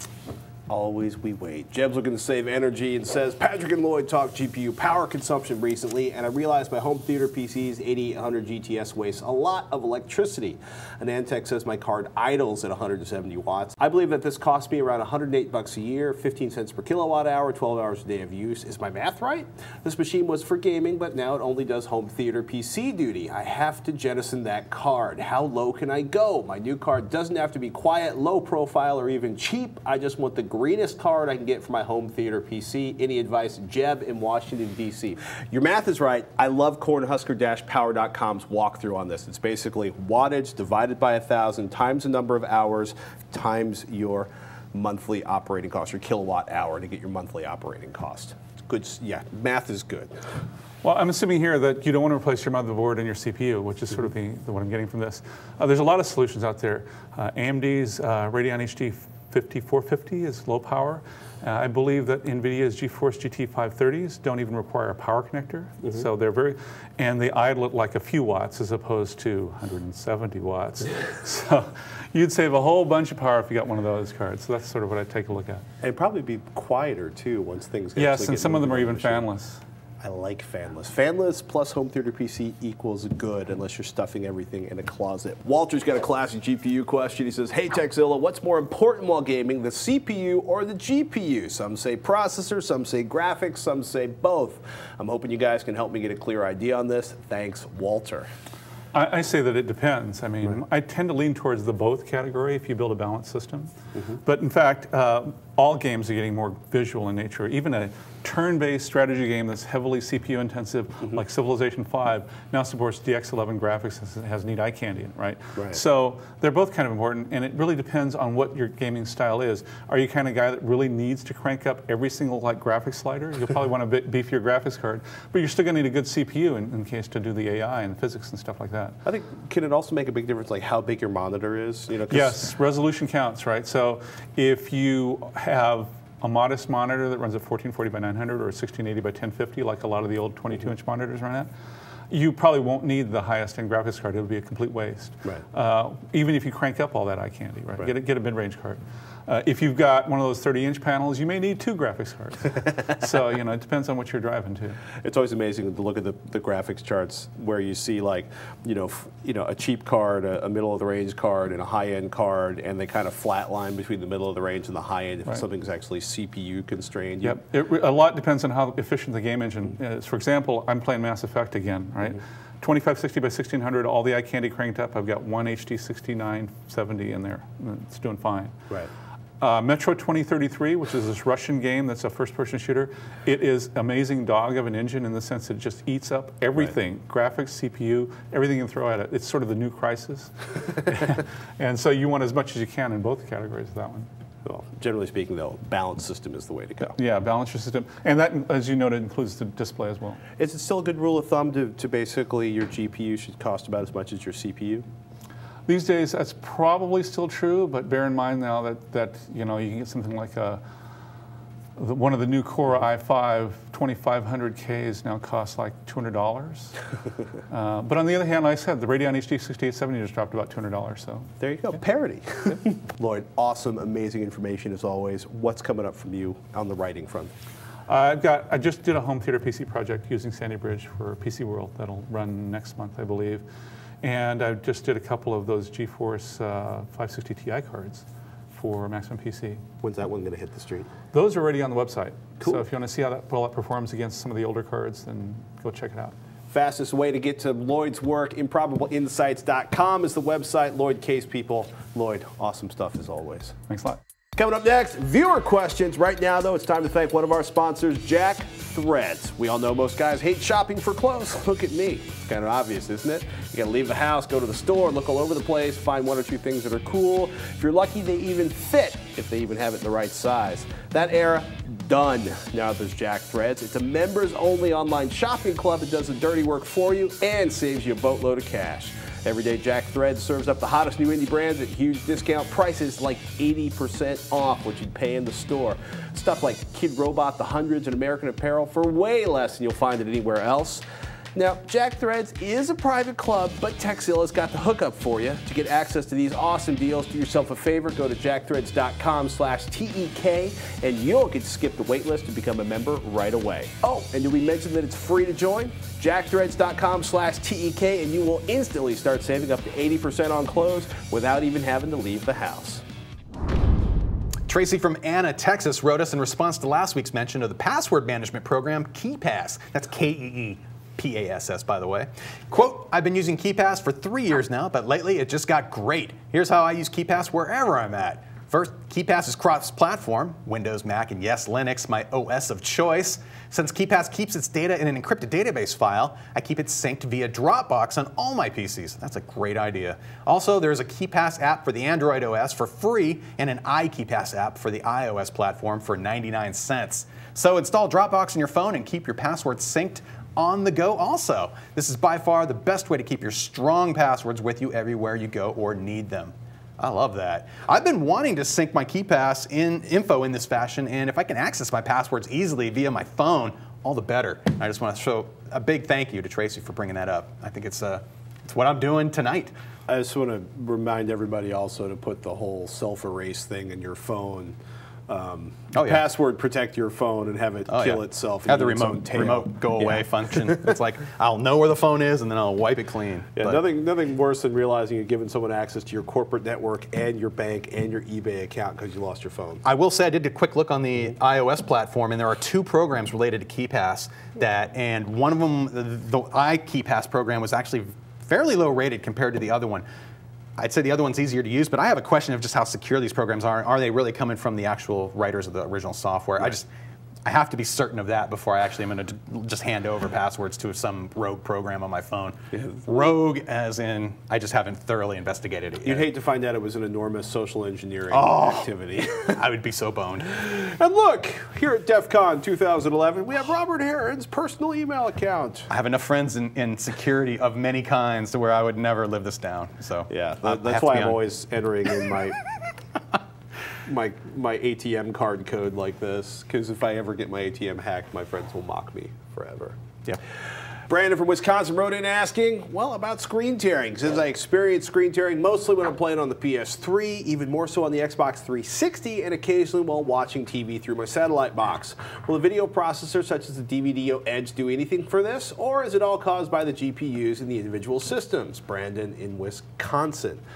Always we wait. Jeb's looking to save energy and says Patrick and Loyd talked GPU power consumption recently, and I realized my home theater PC's 8800 GTS wastes a lot of electricity. An Antec says my card idles at 170 watts. I believe that this costs me around 108 bucks a year, 15 cents per kilowatt hour, 12 hours a day of use. Is my math right? This machine was for gaming, but now it only does home theater PC duty. I have to jettison that card. How low can I go? My new card doesn't have to be quiet, low profile, or even cheap. I just want the greenest card I can get for my home theater PC. Any advice? Jeb in Washington, D.C. Your math is right. I love cornhusker-power.com's walkthrough on this. It's basically wattage divided by a thousand times the number of hours times your monthly operating cost, your kilowatt hour to get your monthly operating cost. It's good. Yeah, math is good. Well, I'm assuming here that you don't want to replace your motherboard and your CPU, which is sort of the, the what I'm getting from this. Uh, there's a lot of solutions out there. Uh, AMD's uh, Radeon HD 5450 is low power. Uh, I believe that NVIDIA's GeForce GT 530s don't even require a power connector, so they're very, and they idle at like a few watts as opposed to 170 watts. so you'd save a whole bunch of power if you got one of those cards. So that's sort of what I take a look at. And probably be quieter too once things get Yes, and some of them are even fanless. I like fanless. Fanless plus home theater PC equals good unless you're stuffing everything in a closet. Walter's got a classic GPU question. He says, Hey Tekzilla, what's more important while gaming, the CPU or the GPU? Some say processor, some say graphics, some say both. I'm hoping you guys can help me get a clear idea on this. Thanks, Walter. I, I say that it depends. I mean, I tend to lean towards the both category if you build a balanced system. But in fact, uh, all games are getting more visual in nature. Even a turn-based strategy game that's heavily CPU intensive, mm-hmm. like Civilization 5, now supports DX11 graphics and has neat eye candy in it, right? Right. So they're both kind of important, and it really depends on what your gaming style is. Are you kind of guy that really needs to crank up every single like graphics slider? You'll probably want to beef your graphics card, but you're still going to need a good CPU in, in case to do the AI and physics and stuff like that. I think, can it also make a big difference like how big your monitor is? You know, Yes, resolution counts, right? So if you have a modest monitor that runs at 1440 by 900 or 1680 by 1050, like a lot of the old 22-inch monitors run at, you probably won't need the highest end graphics card. It would be a complete waste. Right. Uh, even if you crank up all that eye candy, right? Right. Get, a, get a mid-range card. Uh, if you've got one of those 30-inch panels, you may need two graphics cards. so you know, it depends on what you're driving to. It's always amazing to look at the, the graphics charts where you see like, you know, f- you know, a cheap card, a, a middle of the range card, and a high end card, and they kind of flatline between the middle of the range and the high end if Right. something's actually CPU constrained. Yep. It, a lot depends on how efficient the game engine is. For example, I'm playing Mass Effect again, right? 2560 by 1600, all the eye candy cranked up. I've got one HD 6970 in there. It's doing fine. Right. Uh, Metro 2033, which is this Russian game that's a first-person shooter, it is amazing dog of an engine in the sense that it just eats up everything, graphics, CPU, everything you can throw at it. It's sort of the new Crysis. and so you want as much as you can in both categories of that one. Well, generally speaking, though, balanced system is the way to go. Yeah, balance your system. And that, as you noted, includes the display as well. Is it still a good rule of thumb to, to basically your GPU should cost about as much as your CPU? These days, that's probably still true, but bear in mind now that, that you know you can get something like a the, one of the new Core i5 2500Ks now costs like $200. uh, but on the other hand, like I said, the Radeon HD 6870 just dropped about $200. So There you go, parity. Loyd, awesome, amazing information as always. What's coming up from you on the writing front? I've got. I just did a home theater PC project using Sandy Bridge for PC World that'll run next month, I believe. And I just did a couple of those GeForce uh, 560 Ti cards for Maximum PC. When's that one going to hit the street? Those are already on the website. Cool. So if you want to see how that, well, that performs against some of the older cards, then go check it out. Fastest way to get to Loyd's work, improbableinsights.com is the website. Loyd Case people. Loyd, awesome stuff as always. Thanks a lot. Coming up next, viewer questions. Right now, though, it's time to thank one of our sponsors, Jack Threads. We all know most guys hate shopping for clothes. Look at me. It's kind of obvious, isn't it? You gotta leave the house, go to the store, look all over the place, find one or two things that are cool. If you're lucky, they even fit, if they even have it the right size. That era, done. Now there's Jack Threads. It's a members only online shopping club that does the dirty work for you and saves you a boatload of cash. Everyday Jack Threads serves up the hottest new indie brands at huge discount prices like 80% off what you'd pay in the store. Stuff like Kidrobot, the hundreds, and American Apparel for way less than you'll find it anywhere else. Now, Jack Threads is a private club, but Tekzilla's got the hookup for you. To get access to these awesome deals, do yourself a favor, go to jackthreads.com slash TEK, and you'll get to skip the waitlist and become a member right away. Oh, and did we mention that it's free to join? jackthreads.com slash TEK, and you will instantly start saving up to 80% on clothes without even having to leave the house. Tracy from Anna, Texas wrote us in response to last week's mention of the password management program KeePass. That's K E E P A S S, by the way. Quote, I've been using KeePass for three years now, but lately it just got great. Here's how I use KeePass wherever I'm at. First, KeePass is cross-platform, Windows, Mac, and yes, Linux, my OS of choice. Since KeePass keeps its data in an encrypted database file, I keep it synced via Dropbox on all my PCs. That's a great idea. Also, there's a KeePass app for the Android OS for free and an iKeePass app for the iOS platform for 99 cents. So install Dropbox on your phone and keep your passwords synced on the go also. This is by far the best way to keep your strong passwords with you everywhere you go or need them. I love that. I've been wanting to sync my KeePass in info in this fashion, and if I can access my passwords easily via my phone, all the better. I just want to show a big thank you to Tracy for bringing that up. I think it's, uh, it's what I'm doing tonight. I just want to remind everybody also to put the whole self erase thing in your phone. Um, Oh, yeah. Password protect your phone and have it Oh, kill yeah. itself. Have the do its own remote, remote go Yeah. away function. it's like I'll know where the phone is and then I'll wipe it clean. Yeah, But- nothing, nothing worse than realizing you're giving someone access to your corporate network and your bank and your eBay account because you lost your phone. I will say I did a quick look on the iOS platform, and there are two programs related to KeePass that, and one of them, the, the iKeePass program, was actually fairly low rated compared to the other one. I'd say the other one's easier to use, but I have a question of just how secure these programs are. Are they really coming from the actual writers of the original software? I just, I have to be certain of that before I actually am going to just hand over passwords to some rogue program on my phone. Rogue, as in I just haven't thoroughly investigated it. You'd hate to find out it was an enormous social engineering Oh. activity. I would be so boned. and look, here at DEF CON 2011, we have Robert Heron's personal email account. I have enough friends in, in security of many kinds to where I would never live this down. So Yeah, that, that's why I'm on- always entering in my my my ATM card code like this because if I ever get my ATM hacked, my friends will mock me forever. Yeah. Brandon from Wisconsin wrote in asking, well, about screen tearing. Since I experience screen tearing mostly when I'm playing on the PS3, even more so on the Xbox 360, and occasionally while watching TV through my satellite box. Will a video processor such as the DVDO Edge do anything for this, or is it all caused by the GPUs in the individual systems? Brandon in Wisconsin.